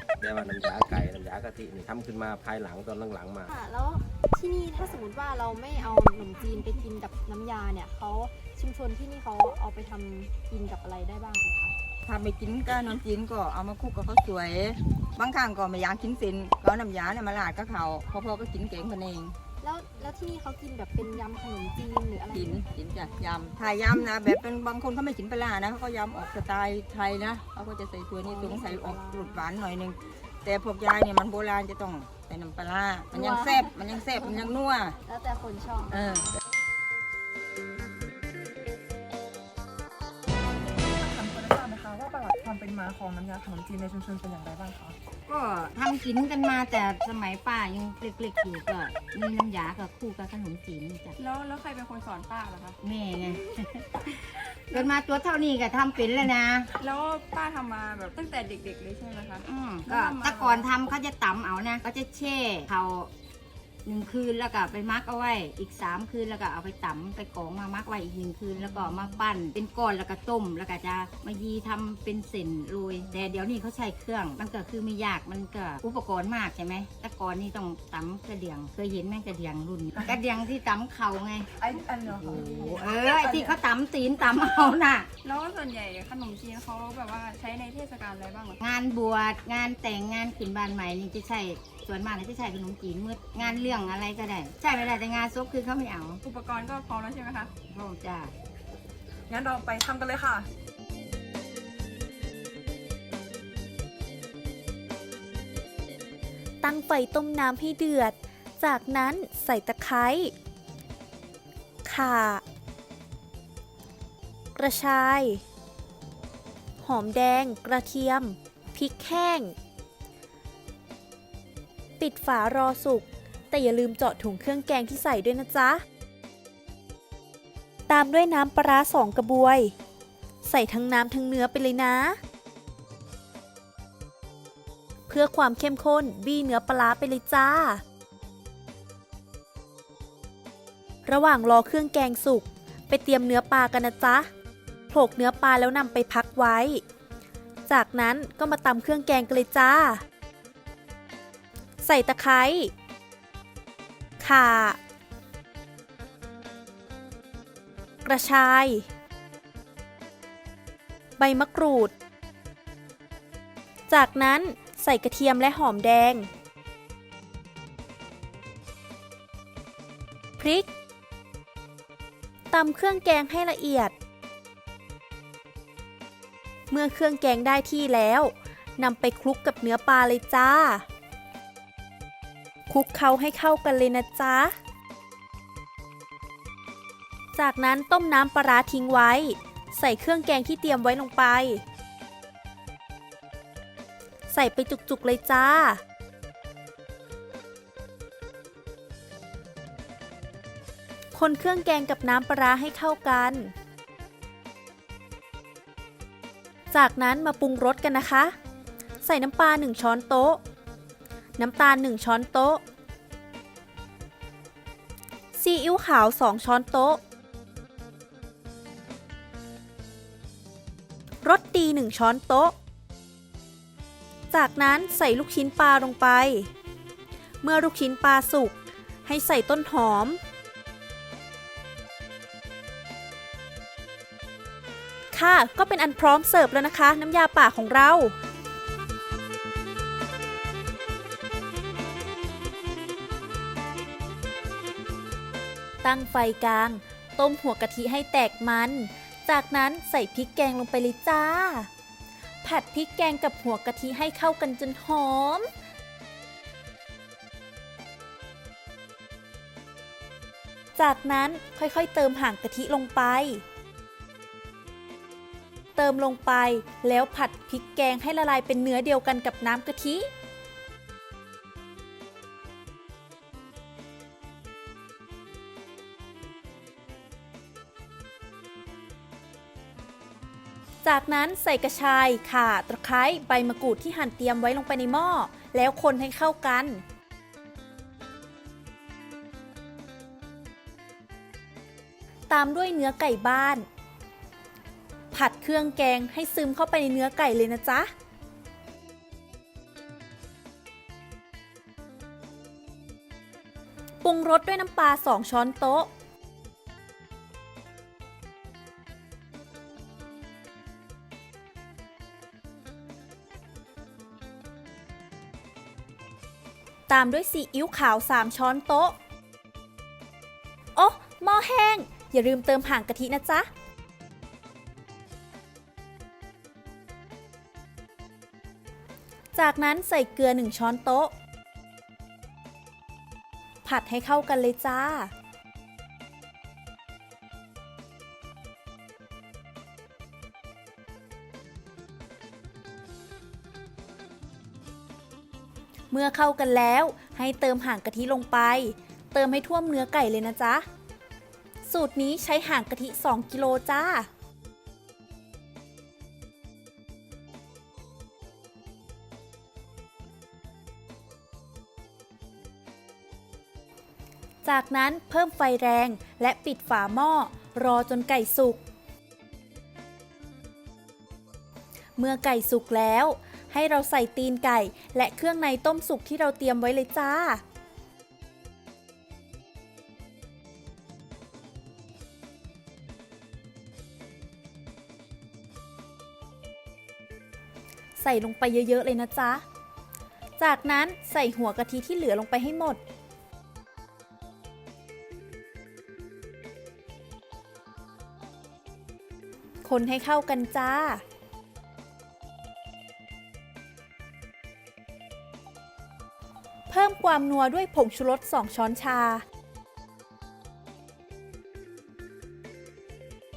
แต่ว่าน้ำยาไก่น้ำยากะทินี่ทำขึ้นมาภายหลังตอนหลังๆมา ค่ะ แล้ว ที่นี่ถ้าสมมติว่าเราไม่เอาขนมจีนไปกินกับน้ำยาเนี่ยเขาชุมชนที่นี่เขาเอาไปทำกินกับอะไรได้บ้างคะถ้าไม่กินก็นมจีนก็เอามาคลุกกับข้าวสวย บางครั้งก็ไม่อยากกินเส้นก็เอาน้ำยาเนี่ยมาราดกับเขาวพอๆก็กินเก่งคนเอง แล้วแล้วที่นี่เขากินแบบเป็นยำขนมจีนหรืออะไรกินกินจ้ะยำถ้ายำนะ แบบเป็นบางคนเขาไม่กินปลาร้านะเขาก็ยำออกสไตล์ไทยนะเขาก็จะใส่ตัวนี้ตรงใส่ออกรสหวานหน่อยหนึง แต่พวกยายเนี่ยมันโบราณจะต้องใส่น้ำปลาร้ามันยังแซ่บมันยังแซ่บมันยังนัวแล้วแต่คนชอบ เออถามคนได้ทราบนะคะว่าประวัติความเป็นมาของน้ำยาขนมจีนในชุมชนเป็นอย่างไรบ้างคะก็ทำกินกันมาแต่สมัยป้ายังเล็กๆอยู่ก็มีน้ำยากับคู่กับขนมจีนนี่จ้ะแล้วแล้วใครเป็นคนสอนป้าล่ะคะ แม่ไง เกิดมาตัวเท่านี้ก็ทำเป็นแล้วนะ แล้วป้าทำมาแบบตั้งแต่เด็กๆเลยใช่ไหมคะ อืมก็แต่ก่อนทำเขาจะตำเอานะเขาจะแช่เขา หนึ่งคืนแล้วก็ไปมักเอาไว้ อีกสามคืนแล้วก็เอาไปตำไปกรองมามักไว้อีกหนึ่งคืนแล้วก็มาปั้น เป็นก้อนแล้วก็ต้มแล้วก็จะมายีทำเป็นเส้นโรยแต่เดี๋ยวนี้เขาใช้เครื่องมันก็คือไม่ยากมันก็อุปกรณ์มากใช่ไหมแต่ก่อนนี่ต้องตำกระเดียงเคยเห็นไหมกระเดียงรุ่นกระเดียงที่ตำเข่าไงไอ้อันเนาะโอ้โหเออไอ้ที่เขาตำตีนตำเอาน่ะแล้วส่วนใหญ่ขนมจีนเขาแบบว่าใช้ในเทศกาลอะไรบ้างเหรองานบวชงานแต่งงานขึ้นบ้านใหม่นี่จะใช่ส่วนมากเลยจะใช่ขนมจีนมืดงานเรื่องอะไรก็ได้ ใช่ไม่ได้แต่งานซบคือเขาไม่เอาอุปกรณ์ก็พร้อมแล้วใช่ไหมคะพ่อจ้างั้นเราไปทำกันเลยค่ะ ตั้งไฟต้มน้ำให้เดือด จากนั้นใส่ตะไคร้ข่ากระชาย หอมแดง กระเทียม พริกแห้ง ปิดฝารอสุก แต่อย่าลืมเจาะถุงเครื่องแกงที่ใส่ด้วยนะจ๊ะ ตามด้วยน้ำปลาสองกระบวย ใส่ทั้งน้ำทั้งเนื้อไปเลยนะ เพื่อความเข้มข้นบี้เนื้อปลาร้าไปเลยจ้า ระหว่างรอเครื่องแกงสุก ไปเตรียมเนื้อปลากันนะจ๊ะโขลกเนื้อปลาแล้วนำไปพักไว้ จากนั้นก็มาตำเครื่องแกงกันเลยจ้า ใส่ตะไคร้ข่ากระชาย ใบมะกรูด จากนั้นใส่กระเทียมและหอมแดง พริกตำเครื่องแกงให้ละเอียด เมื่อเครื่องแกงได้ที่แล้วนำไปคลุกกับเนื้อปลาเลยจ้า คลุกเคล้าให้เข้ากันเลยนะจ๊ะ จากนั้นต้มน้ำปลาร้าทิ้งไว้ ใส่เครื่องแกงที่เตรียมไว้ลงไป ใส่ไปจุกๆเลยจ้าคนเครื่องแกงกับน้ำปลาร้าให้เข้ากัน จากนั้นมาปรุงรสกันนะคะ ใส่น้ำปลา 1 ช้อนโต๊ะ น้ำตาล 1 ช้อนโต๊ะ ซีอิ๊วขาว 2 ช้อนโต๊ะ รสดี 1 ช้อนโต๊ะ จากนั้นใส่ลูกชิ้นปลาลงไป เมื่อลูกชิ้นปลาสุก ให้ใส่ต้นหอม ค่ะ ก็เป็นอันพร้อมเสิร์ฟแล้วนะคะ น้ำยาป่าของเรา ตั้งไฟกลาง ต้มหัวกะทิให้แตกมัน จากนั้นใส่พริกแกงลงไปเลยจ้า ผัดพริกแกงกับหัวกะทิให้เข้ากันจนหอมจากนั้นค่อยๆ เติมห่างกะทิลงไป เติมลงไปแล้วผัดพริกแกงให้ละลายเป็นเนื้อเดียวกันกับน้ำกะทิ จากนั้นใส่กระชาย ข่า ตะไคร้ ใบมะกรูดที่หั่นเตรียมไว้ลงไปในหม้อ แล้วคนให้เข้ากัน ตามด้วยเนื้อไก่บ้าน ผัดเครื่องแกงให้ซึมเข้าไปในเนื้อไก่เลยนะจ๊ะปรุงรสด้วยน้ำปลา 2 ช้อนโต๊ะ ตามด้วยซีอิ๊วขาว 3 ช้อนโต๊ะ โอ้หม้อแห้ง อย่าลืมเติมห่างกะทินะจ๊ะ จากนั้นใส่เกลือ 1 ช้อนโต๊ะ ผัดให้เข้ากันเลยจ้า เมื่อเข้ากันแล้ว ให้เติมห่างกะทิลงไป เติมให้ท่วมเนื้อไก่เลยนะจ๊ะ สูตรนี้ใช้ห่างกะทิ 2 กิโลจ้า จากนั้นเพิ่มไฟแรงและปิดฝาหม้อ รอจนไก่สุก เมื่อไก่สุกแล้ว ให้เราใส่ตีนไก่ และเครื่องในต้มสุกที่เราเตรียมไว้เลยจ้าใส่ลงไปเยอะๆเลยนะจ๊ะ จากนั้นใส่หัวกะทิที่เหลือลงไปให้หมด คนให้เข้ากันจ้า เพิ่มความนัวด้วยผงชูรส 2 ช้อนชา